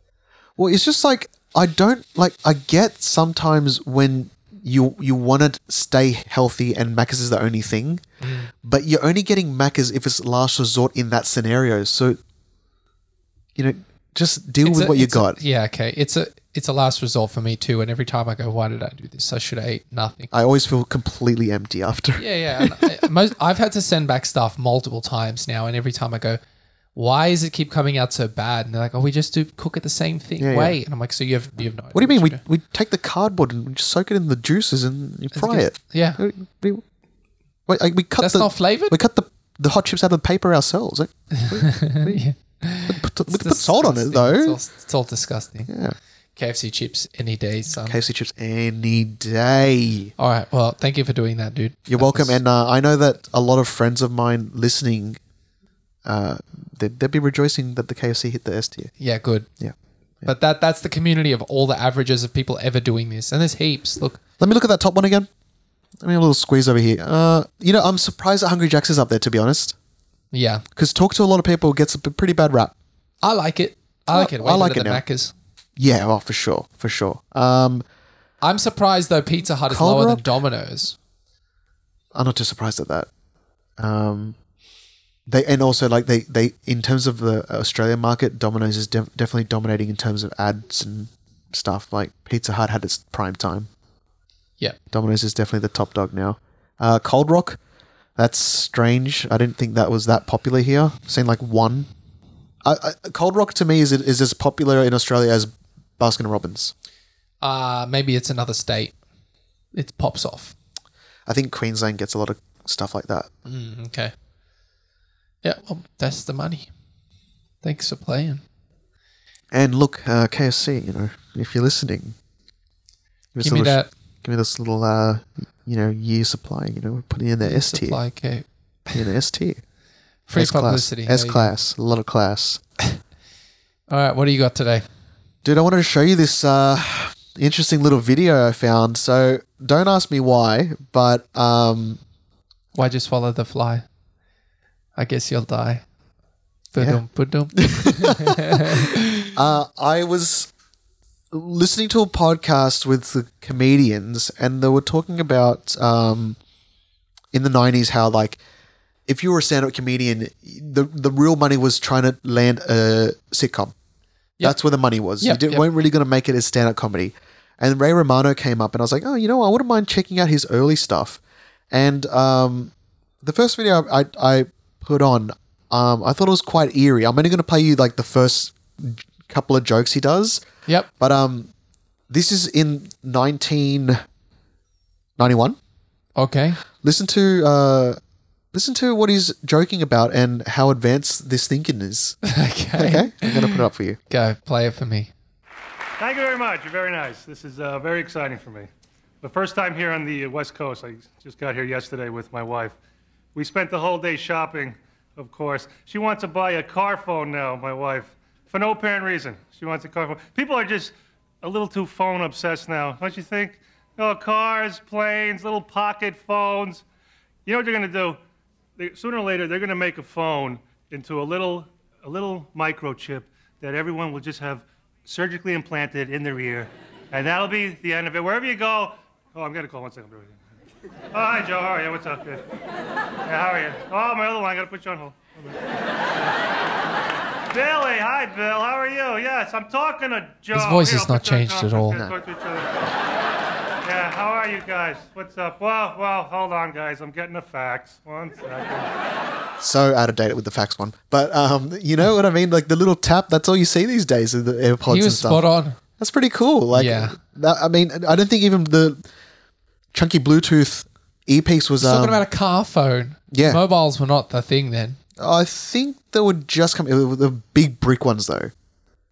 Well, it's just like I don't like. I get sometimes when you you want to stay healthy and Macca's is the only thing, Mm. but you're only getting Macca's if it's last resort in that scenario. So, you know, just deal It's with a- what you it's a- got. yeah, okay. It's a it's a last resort for me too. And every time I go, why did I do this? I should have ate nothing. I always feel completely empty after. Yeah, yeah. And I- most I've had to send back stuff multiple times now, and every time I go, why is it keep coming out so bad? And they're like, oh, we just do cook it the same thing Yeah, yeah. way. And I'm like, so you have you have no. What do you mean? We, we take the cardboard and we just soak it in the juices and you fry it. Yeah, We, we, wait, like, we cut that's the not flavored. we cut the, the hot chips out of the paper ourselves. Like, we, we- we put, we It's put salt on it disgusting. though. It's all, it's all disgusting. Yeah. KFC chips any day, son. KFC chips any day. All right. Well, thank you for doing that, dude. You're That welcome. was- And uh, I know that a lot of friends of mine listening, uh, they'd, they'd be rejoicing that the KFC hit the S tier. yeah, good. Yeah. But that that's the community of all the averages of people ever doing this. And there's heaps. Look, Let me look at that top one again. Let me a little squeeze over here. Uh, you know, I'm surprised that Hungry Jack's is up there, to be honest. yeah. Because Talk to a Lot of People gets a p- pretty bad rap. I like it. I like it. Way I like better it than now. Macca's. Yeah, oh, for sure. For sure. Um, I'm surprised though Pizza Hut is Cold lower Rock? than Domino's. I'm not too surprised at that. Um, they and also like they they in terms of the Australian market, Domino's is def- definitely dominating in terms of ads and stuff. Like Pizza Hut had its prime time. Yeah. Domino's is definitely the top dog now. Uh, Cold Rock, that's strange. I didn't think that was that popular here. Seen like one. I, I, Cold Rock to me is is as popular in Australia as Baskin Robbins. Uh maybe it's another state. It pops off. I think Queensland gets a lot of stuff like that. Mm, okay. Yeah, well, that's the money. Thanks for playing. And look, uh, KFC, you know, if you're listening, us Give a me little sh- that Give me this little, uh, you know, year supply. You know, we're putting in the S tier, supply cake. in the S tier, Free S publicity. class, S There you go. class, a lot of class. All right, what do you got today? Dude, I wanted to show you this uh, interesting little video I found. So don't ask me why, but um, Why'd you swallow the fly? I guess you'll die. Ba-dum, ba-dum. uh, I was listening to a podcast with the comedians, and they were talking about um, in the '90s how like if you were a stand-up comedian, the the real money was trying to land a sitcom. Yep. That's where the money was. Yep, you didn't, yep. weren't really going to make it as stand-up comedy. And Ray Romano came up, and I was like, oh, you know, I wouldn't mind checking out his early stuff. And um, the first video I, I put on, um, I thought it was quite eerie. I'm only going to play you like the first couple of jokes he does, Yep. but um, this is in 1991. Okay. Listen to uh, listen to what he's joking about and how advanced this thinking is. Okay. Okay, I'm gonna put it up for you. Go play it for me. Thank you very much. You're very nice. This is uh, very exciting for me. The first time here on the uh, West Coast, I just got here yesterday with my wife. We spent the whole day shopping, of course. She wants to buy a car phone now, my wife, for no apparent reason. She wants a car phone. People are just a little too phone obsessed now, don't you think? Oh, cars, planes, little pocket phones. You know what they're going to do? They, sooner or later, they're going to make a phone into a little, a little microchip that everyone will just have surgically implanted in their ear, and that'll be the end of it. Wherever you go, oh, I'm going to call one second. Oh, hi, Joe. How are you? What's up? Good. Yeah, how are you? Oh, my other line. I got to put you on hold. Billy, hi, Bill. How are you? Yes, I'm talking to Joe. His voice Here, has I'll not put you on changed at conference. all. Yeah, talk to each other. Yeah, how are you guys? What's up? Well, well, hold on, guys. I'm getting the facts. One second. So out of date with the fax one, but um, you know what I mean? Like the little tap. That's all you see these days with the AirPods He and was stuff. spot on. That's pretty cool. Like, Yeah. that- I mean, I don't think even the chunky Bluetooth earpiece was. Talking Um, about a car phone. Yeah. Mobiles were not the thing then. I think they were just coming. The big brick ones though.